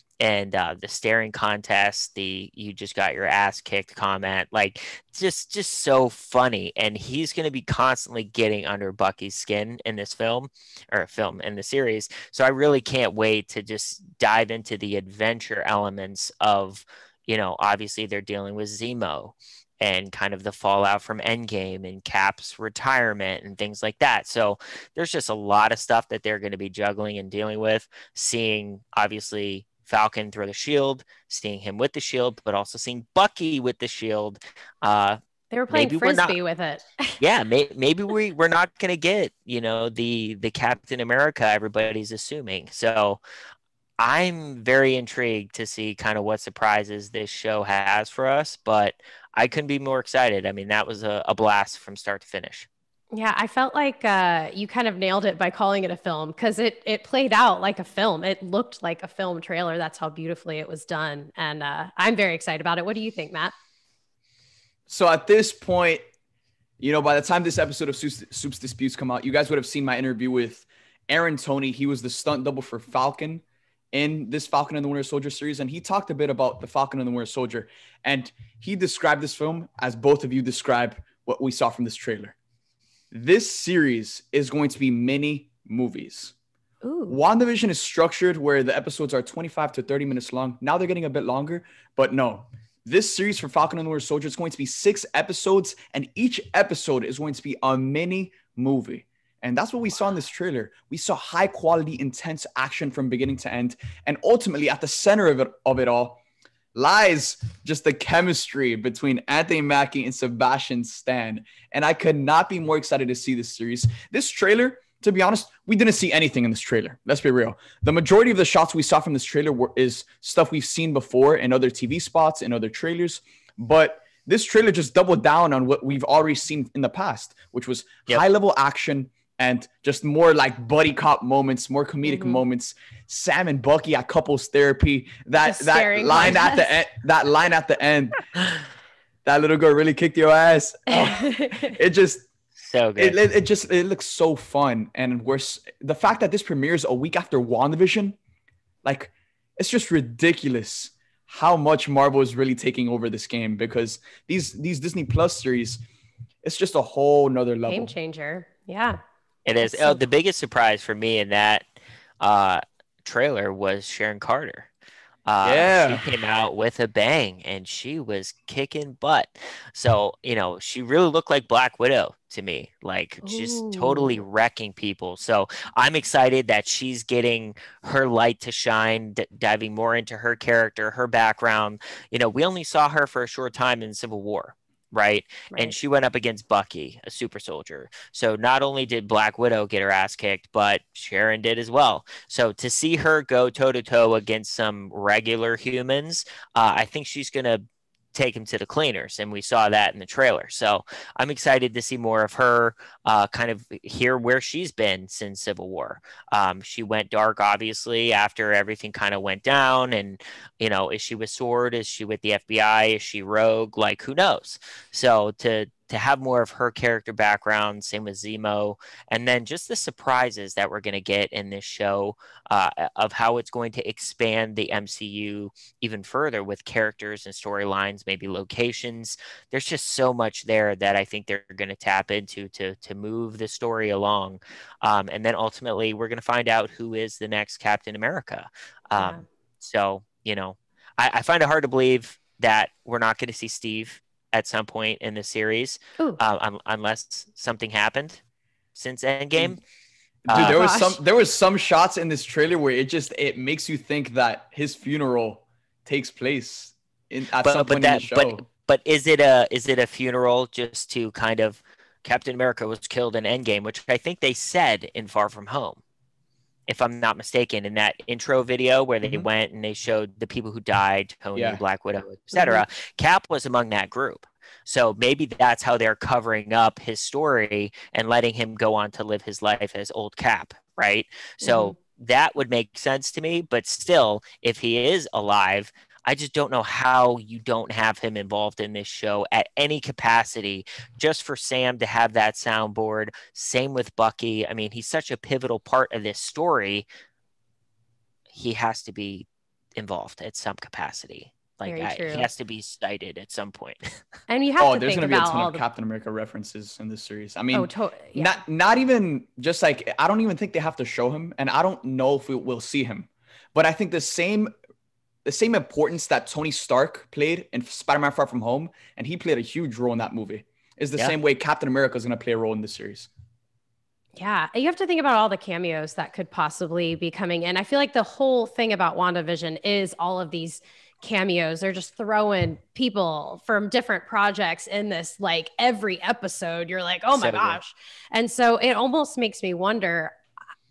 And uh, the staring contest, the you just got your ass kicked comment, like just just so funny. And he's going to be constantly getting under Bucky's skin in this film or film in the series. So I really can't wait to just dive into the adventure elements of, you know, obviously they're dealing with Zemo and kind of the fallout from Endgame and Cap's retirement and things like that. So there's just a lot of stuff that they're going to be juggling and dealing with. Seeing obviously Falcon throw the shield, seeing him with the shield, but also seeing Bucky with the shield. Uh, They were playing Maybe we're not- frisbee with it. yeah, may, maybe we we're not going to get you know the the Captain America everybody's assuming. So I'm very intrigued to see kind of what surprises this show has for us, but I couldn't be more excited. I mean, that was a, a blast from start to finish. Yeah, I felt like uh, you kind of nailed it by calling it a film because it it played out like a film. It looked like a film trailer. That's how beautifully it was done, and uh, I'm very excited about it. What do you think, Matt? So at this point, you know, by the time this episode of Supes, Supes Disputes come out, you guys would have seen my interview with Aaron Toney. He was the stunt double for Falcon in this Falcon and the Winter Soldier series, and he talked a bit about the Falcon and the Winter Soldier, and he described this film as both of you describe what we saw from this trailer. This series is going to be mini movies. Ooh. WandaVision is structured where the episodes are 25 to 30 minutes long. Now they're getting a bit longer, but no. This series for Falcon and the Winter Soldier is going to be six episodes, and each episode is going to be a mini movie. And that's what we saw in this trailer. We saw high quality, intense action from beginning to end. And ultimately, at the center of it, of it all lies just the chemistry between Anthony Mackie and Sebastian Stan. And I could not be more excited to see this series. This trailer, to be honest, we didn't see anything in this trailer. Let's be real. The majority of the shots we saw from this trailer were, is stuff we've seen before in other TV spots and other trailers. But this trailer just doubled down on what we've already seen in the past, which was Yep. high level action and just more like buddy cop moments, more comedic Mhm. moments. Sam and Bucky at couples therapy. That The that line at the end. That line at the end. That little girl really kicked your ass. Oh, it just So good. it, it just it looks so fun and we're the fact that this premieres a week after WandaVision, like it's just ridiculous how much Marvel is really taking over this game because these these Disney Plus series, it's just a whole nother level. Game changer. Yeah. It is. Oh, the biggest surprise for me in that uh, trailer was Sharon Carter. Uh, Yeah. she came out with a bang and she was kicking butt. So, you know, she really looked like Black Widow to me, like just totally wrecking people. So, I'm excited that she's getting her light to shine, d- diving more into her character, her background. You know, we only saw her for a short time in Civil War, right? Right. and she went up against Bucky, a super soldier. So not only did Black Widow get her ass kicked, but Sharon did as well. So to see her go toe to toe against some regular humans, uh, I think she's going to take him to the cleaners. And we saw that in the trailer. So I'm excited to see more of her, uh, kind of hear where she's been since Civil War. Um, she went dark, obviously, after everything kind of went down. And, you know, is she with Sword? Is she with the FBI? Is she rogue? Like, who knows? So to to have more of her character background, same with Zemo, and then just the surprises that we're going to get in this show uh, of how it's going to expand the MCU even further with characters and storylines, maybe locations. There's just so much there that I think they're going to tap into to to move the story along, um, and then ultimately we're going to find out who is the next Captain America. Um, Yeah. So you know, I, I find it hard to believe that we're not going to see Steve at some point in the series, uh, un- unless something happened since Endgame. Dude, Uh, there was Gosh. some there was some shots in this trailer where it just it makes you think that his funeral takes place in at some but, but point in the show. but but is it a is it a funeral just to kind of Captain America was killed in Endgame, which I think they said in Far From Home, if I'm not mistaken, in that intro video where they Mhm. went and they showed the people who died, Tony, Yeah. Black Widow, etc. Cap was among that group. So maybe that's how they're covering up his story and letting him go on to live his life as old Cap, right? So that would make sense to me. But still, if he is alive, I just don't know how you don't have him involved in this show at any capacity, just for Sam to have that soundboard. Same with Bucky. I mean, he's such a pivotal part of this story. He has to be involved at some capacity. Like I, he has to be sighted at some point. And you have oh, to there's think gonna be a ton of the. Captain America references in this series. I mean, oh, to- yeah. not not even just like I don't even think they have to show him, and I don't know if we will see him. But I think the same the same importance that Tony Stark played in Spider-Man: Far From Home, and he played a huge role in that movie, is the Yeah. same way Captain America is going to play a role in this series. Yeah, you have to think about all the cameos that could possibly be coming in. I feel like the whole thing about WandaVision is all of these cameos. They're just throwing people from different projects in this, like every episode. You're like, oh my So gosh. And so it almost makes me wonder